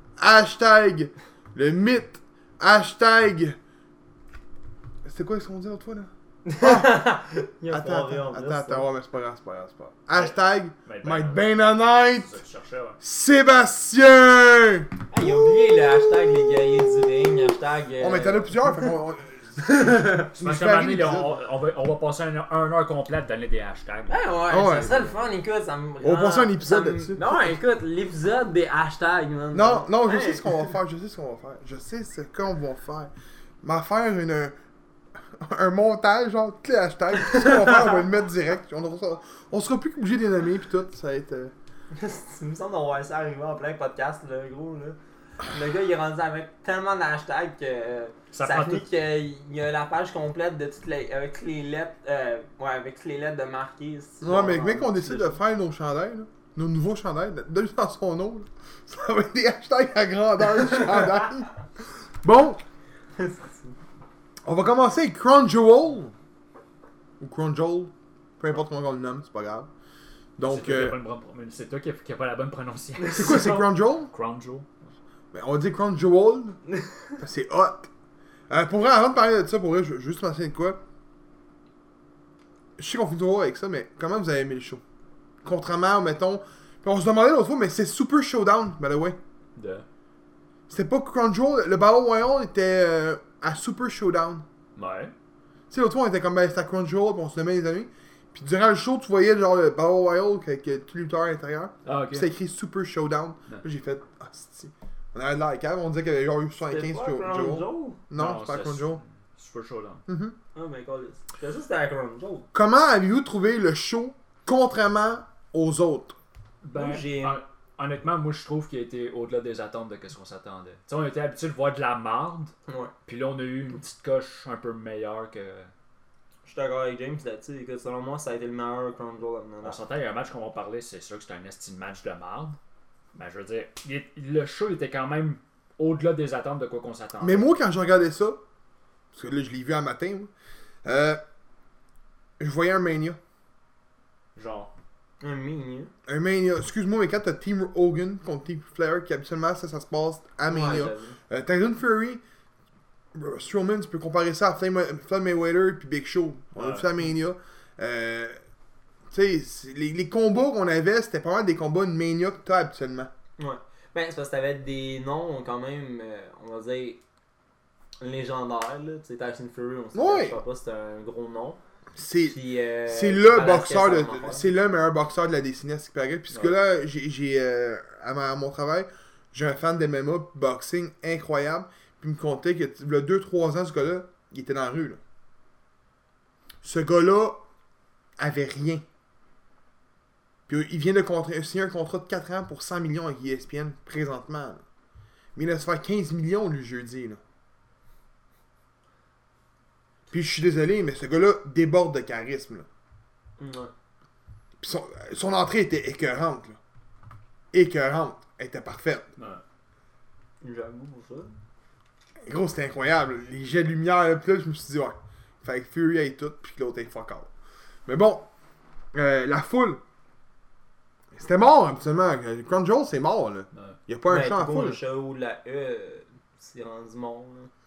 hashtag le mythe, hashtag. C'était quoi ce qu'on dit l'autre fois là? Il y a Ah! Attends, Florian, attends, attends, là, c'est- attends, ouais, mais c'est pas grave, c'est pas grave, c'est pas grave. Hashtag, hein. Ben, ben, my ben, ben honnête, Je cherchais, ouais. Sébastien! Ah, il a oublié le hashtag les guerriers du ring, hashtag. euh, On Oh, mais t'en as plusieurs, fait qu'on. on- Tu nous Parce fais qu'à un moment rire, donné, là, on, on va, on va passer un, un heure complète dans des hashtags. Ah ouais, Ah ouais. ça serait le fun, écoute, ça me. On va passer un ça épisode me- là-dessus. Non, écoute, l'épisode des hashtags, man. Non, non, je Hey. sais ce qu'on va faire, je sais ce qu'on va faire. Je sais ce qu'on va faire. M'en faire une, un montage, genre, clé hashtag. Tout ce qu'on va faire, on va le mettre direct. On, aura- on sera plus obligé de les nommer, puis tout, ça va être... euh, Il me semble qu'on va ça arriver en plein podcast, là, gros, là. Le gars, il est rendu avec tellement de hashtags que. euh, Ça Ça, prend finit tout. qu'il y a la page complète de toutes les. avec les lettres. euh, ouais, avec les lettres de marquées. Ouais, mais dès qu'on décide de faire nos chandails, là, nos nouveaux chandails, de dans son nom, là, ça va être des hashtags à grandeur, chandail. Bon, on va commencer avec Crown Jewel. Ou Crown Jewel, peu importe comment on le nomme, c'est pas grave. C'est Donc, toi qui euh, as pas une bonne- mais c'est toi qui n'as pas la bonne prononciation. c'est quoi, c'est Crown Jewel? Crown Joe. Ben, on dit Crown Jewel. parce que c'est hot. Euh, pour vrai, avant de parler de ça, pour vrai, je veux juste mentionner de quoi. Je sais qu'on finit toujours avec ça, mais comment vous avez aimé le show? Contrairement, mettons. puis on se demandait l'autre fois, mais c'est Super Showdown, by the way. De. C'était pas Crown Jewel, le Battle Royale était euh, à Super Showdown. Ouais. Tu sais, l'autre fois, on était comme, ben, c'était à Crown Jewel, puis on se nommait les amis. Puis durant le show, tu voyais genre le Battle Royale avec euh, tous les lutteurs à l'intérieur. Ah, Puis ok. c'était écrit Super Showdown. Ouais. Là, j'ai fait, ah, c'est. On avait de la cave, on disait qu'il y avait genre eu 75 Jewel. Non, c'est pas c'est- Crown Jewel. Super chaud, là. Mhm. Oh my god. C'est juste un Cronjo. Comment avez-vous trouvé le show contrairement aux autres? Ben, Moi, j'ai- hon- honnêtement, moi, je trouve qu'il a été au-delà des attentes de ce qu'on s'attendait. Tu sais, on était habitué de voir de la marde, Ouais. puis là, on a eu une petite coche un peu meilleure que. Je suis d'accord avec James là-dessus. Écoute, selon moi, ça a été le meilleur Cronjo là-dedans. On s'entend, il y a un match qu'on va parler, c'est sûr que c'est un estime match de marde. Mais je veux dire, il est- le show il était quand même au-delà des attentes de quoi qu'on s'attendait. Mais moi, quand je regardais ça, parce que là, je l'ai vu un matin, moi, euh, je voyais un Mania. Genre, Ah. Un mini. Un Mania. Excuse-moi, mais quand t'as Team Hogan contre Team Flair, qui habituellement, ça, ça se passe à Mania. Euh, Tyson Fury, euh, Strowman, tu peux comparer ça à Flame, Floyd Mayweather puis Big Show. On a Ouais. vu ça à Mania. Euh, tu sais, c'est- les, les combats qu'on avait, c'était pas mal des combats de Mania que t'as habituellement. Ouais. Ben, c'est parce que t'avais des noms quand même, euh, on va dire, légendaires, là. Tu sais, Tyson Fury, on sait Ouais. je sais pas si c'était un gros nom. C'est Puis, euh, C'est le Velasquez, boxeur, ça, de- mon frère. c'est le meilleur boxeur de la décennie à ce qui paraît. Puisque Ouais. là, j'ai, j'ai, euh, à, ma- à mon travail, j'ai un fan de MMA, boxing incroyable. Puis il me contait que il y a 2-3 ans, ce gars-là, il était dans la rue. là. Ce gars-là avait rien. Puis euh, il vient de contra- signer un contrat de 4 ans pour 100 millions avec E ESPN présentement. là. Mais il va se faire 15 millions le jeudi. Là. Puis je suis désolé, mais ce gars-là déborde de charisme. là. Ouais. Puis son, euh, son entrée était écœurante. Là. Écœurante. Elle était parfaite. ouais. J'avoue pour ça. Gros, c'était incroyable. Les jets de lumière, là, puis là, je me suis dit, ouais. Fait que Fury est tout, puis que l'autre est fuck out. Mais bon, euh, la foule. C'était mort, absolument. Euh, Crown Jewel, c'est mort, là. Ouais. Il a pas un Ben, champ à tout court, foule. Le show, la E, c'est rendu mon. là.